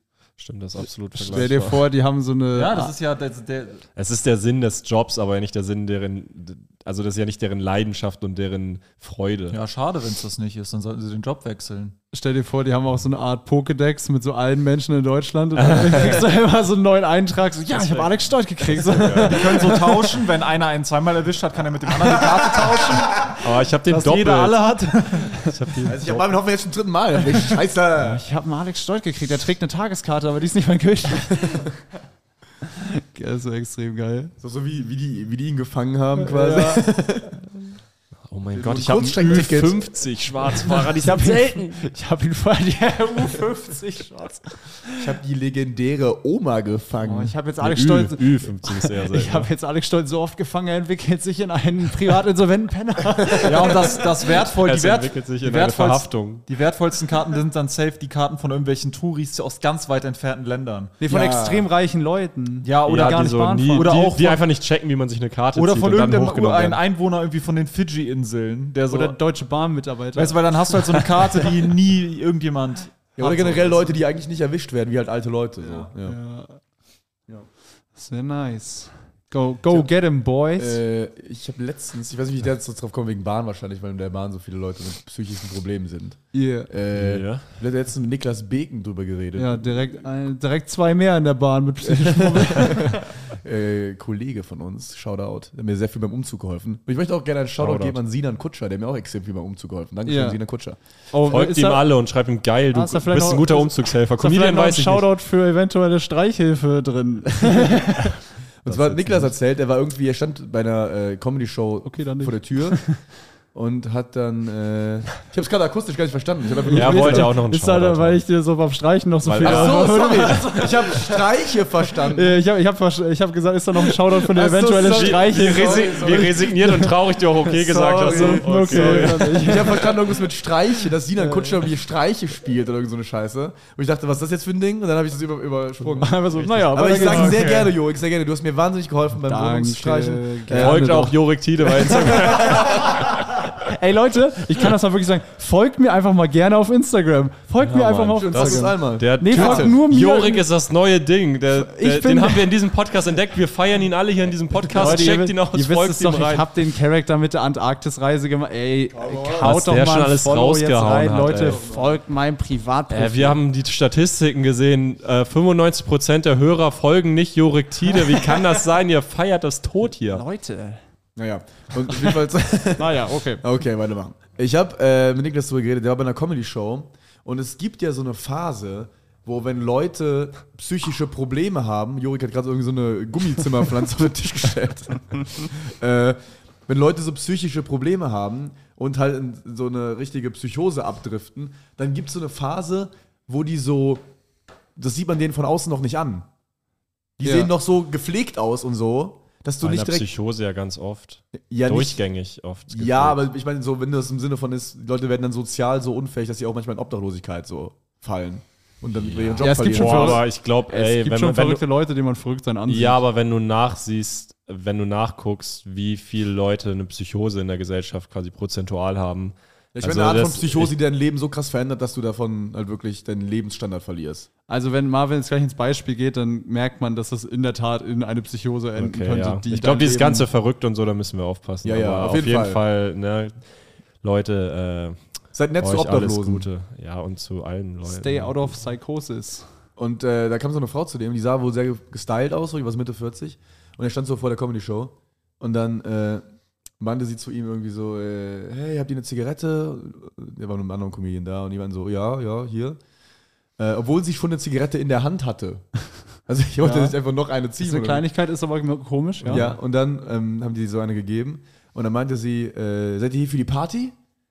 Stimmt, das ist absolut Stell dir vor, die haben so eine. Ja, das ist ja der, der Es ist der Sinn des Jobs, aber nicht der Sinn deren, also das ist ja nicht deren Leidenschaft und deren Freude. Ja, schade, wenn es das nicht ist. Dann sollten sie den Job wechseln. Stell dir vor, die haben auch so eine Art Pokédex mit so allen Menschen in Deutschland und dann kriegst du immer so einen neuen Eintrag. So, ja, ich habe Alex Stolz gekriegt. So, Die können so tauschen. Wenn einer einen zweimal erwischt hat, kann er mit dem anderen die Karte tauschen. Aber ich habe den Dass doppelt. jeder alle hat. Also ich habe meinen Hoffen jetzt zum dritten Mal. Scheiße. Ich habe einen Alex Stolz gekriegt, der trägt eine Tageskarte, aber die ist nicht mein König. Das ist so extrem geil. So, so wie, wie, die, wie die ihn gefangen haben quasi. Ja. Oh mein Gott, ich ein habe Kurzstreckenticket. 50 Schwarzfahrer, die sind selten. Ich habe ihn vorher die U50 schwarz. Ich habe die legendäre Oma gefangen. Oh, Ich habe jetzt Ü, Alex Stolz. Ü15 ist sehr Ich habe selten. jetzt Alex Stolz so oft gefangen, er entwickelt sich in einen privat insolventen Penner. Ja, und das, das wertvoll, Es die, wert, entwickelt sich die in eine wertvollsten- Verhaftung. die wertvollsten Karten sind dann safe die Karten von irgendwelchen Touris aus ganz weit entfernten Ländern. Nee, von Ja. extrem reichen Leuten. Ja, oder ja, gar die nicht so Bahn nie, fahren. die, Oder auch die von- einfach nicht checken, wie man sich eine Karte Oder zieht von und dann irgendeinem hochgenommen ein werden. Einwohner irgendwie von den Fidschi-Inseln, der so. Oder deutsche Bahn-Mitarbeiter. weißt du, weil dann hast du halt so eine Karte, die nie irgendjemand. Ja, oder hat. generell Leute, die eigentlich nicht erwischt werden, wie halt alte Leute. So. Ja. Sehr nice. Go, go get him, boys. Äh, ich habe letztens, ich weiß nicht, wie ich da jetzt drauf komme, wegen Bahn wahrscheinlich, weil in der Bahn so viele Leute mit psychischen Problemen sind. yeah. Äh, Ja. Ich habe letztens mit Niklas Beken drüber geredet. Ja, direkt, ein, direkt zwei mehr in der Bahn mit psychischen Äh, Kollege von uns, Shoutout, der hat mir sehr viel beim Umzug geholfen. Und ich möchte auch gerne einen Shoutout, Shoutout. geben an Sinan Kutscher, der mir auch extrem viel beim Umzug geholfen hat. Danke Ja. Sinan Kutscher. oh, Folgt ist ihm da- alle und schreibt ihm geil, du Ah, ist da bist vielleicht noch- ein guter Umzugshelfer. Ist da vielleicht Comedian noch ein weiß ich nicht. Shoutout für eventuelle Streichhilfe drin. Und zwar hat Niklas erzählt, er war irgendwie, er stand bei einer äh, Comedy-Show Okay, dann nicht. vor der Tür und hat dann, äh, ich habe es gerade akustisch gar nicht verstanden. Ich hab einfach nur Er gelesen. wollte auch noch einen Ist da, Shoutout. weil ich dir so beim Streichen noch so Weil- viel. Ach Ach so, sorry. Ich habe Streiche verstanden. Äh, Ich habe ich hab, versch- ich hab gesagt, ist da noch ein Shoutout für eine Ach so, eventuelle sorry. Wie, Streichhilfe? resi wie resigniert und traurig du auch okay gesagt hast. Sorry. Okay. Ich habe verstanden, irgendwas mit Streiche, dass Sinan Kutscher mir Streiche spielt oder irgend so eine Scheiße. Und ich dachte, was ist das jetzt für ein Ding? Und dann habe ich das über, übersprungen. Einfach so, naja, Aber genau. ich weiter sage geht's. sehr gerne, Jorik, sehr gerne. Du hast mir wahnsinnig geholfen beim Danke, Wohnungsstreichen. gerne. Folgt doch. auch Jorik Tiede bei Instagram. Ey Leute, ich kann das mal wirklich sagen. Folgt mir einfach mal gerne auf Instagram. Folgt mir einfach mal auf Und das ist Instagram. einmal. Der Nee, Typ- folgt nur mir. Jorik ist das neue Ding. Der, der, bin- den haben wir in diesem Podcast entdeckt. Wir feiern ihn alle hier in diesem Podcast. Leute, ihr Checkt wisst- ihn aus, ihr wisst es folgt ihm doch, ich rein. hab den Charakter mit der Antarktis-Reise gemacht. Ey, Was haut doch der mal schon ein alles Follow jetzt rausgehauen rein. hat, Leute, ey. folgt meinem Privatprofil. Äh, wir haben die Statistiken gesehen. Äh, 95% der Hörer folgen nicht Jorik Tiede. Wie kann das sein? Ihr feiert das tot hier. Leute. Naja. Und jedenfalls. Naja, okay. Okay, weitermachen. Ich habe äh, mit Niklas drüber geredet, der war bei einer Comedy-Show und es gibt ja so eine Phase, wo wenn Leute psychische Probleme haben, Jorik hat gerade irgendwie so eine Gummizimmerpflanze auf den Tisch gestellt, äh, wenn Leute so psychische Probleme haben und halt in so eine richtige Psychose abdriften, dann gibt es so eine Phase, wo die so, das sieht man denen von außen noch nicht an. Die Ja. sehen noch so gepflegt aus und so, dass du Bei einer nicht direkt... Psychose ja ganz oft. Ja, nicht- Durchgängig oft. gefühlt. ja, aber ich meine, so, wenn das im Sinne von ist, die Leute werden dann sozial so unfähig, dass sie auch manchmal in Obdachlosigkeit so fallen und dann ihren Job Ja, es gibt verlieren. schon Boah, verrückt- aber ich glaube, Es ey, gibt wenn schon man, wenn du, verrückte Leute, die man verrückt sein ansieht. Ja, aber wenn du nachsiehst, wenn du nachguckst, wie viele Leute eine Psychose in der Gesellschaft quasi prozentual haben. ich Also meine, eine Art von das- Psychose, die dein Leben so krass verändert, dass du davon halt wirklich deinen Lebensstandard verlierst. Also wenn Marvin jetzt gleich ins Beispiel geht, dann merkt man, dass das in der Tat in eine Psychose enden Okay, könnte. ja. die ich glaube, dein dieses Leben- ganze verrückt und so, da müssen wir aufpassen. Ja, ja, Aber auf auf jeden jeden, Fall, ne, Leute, Seid äh, nett zu euch alles Obdachlosen. Gute. Ja, und zu allen Leuten. Stay out of Psychosis. Und äh, da kam so eine Frau zu dem, die sah wohl sehr gestylt aus, so, die war so Mitte 40. Und er stand so vor der Comedy-Show. Und dann äh, meinte sie zu ihm irgendwie so, äh, hey, habt ihr eine Zigarette? Der war mit einem anderen Comedian da und die waren so, ja, ja, hier. Äh, obwohl sie schon eine Zigarette in der Hand hatte. Also ich wollte Ja. nicht einfach noch eine ziehen. Ist eine oder- Kleinigkeit, ist aber komisch, ja. ja. und dann ähm, haben die so eine gegeben. Und dann meinte sie, äh, seid ihr hier für die Party?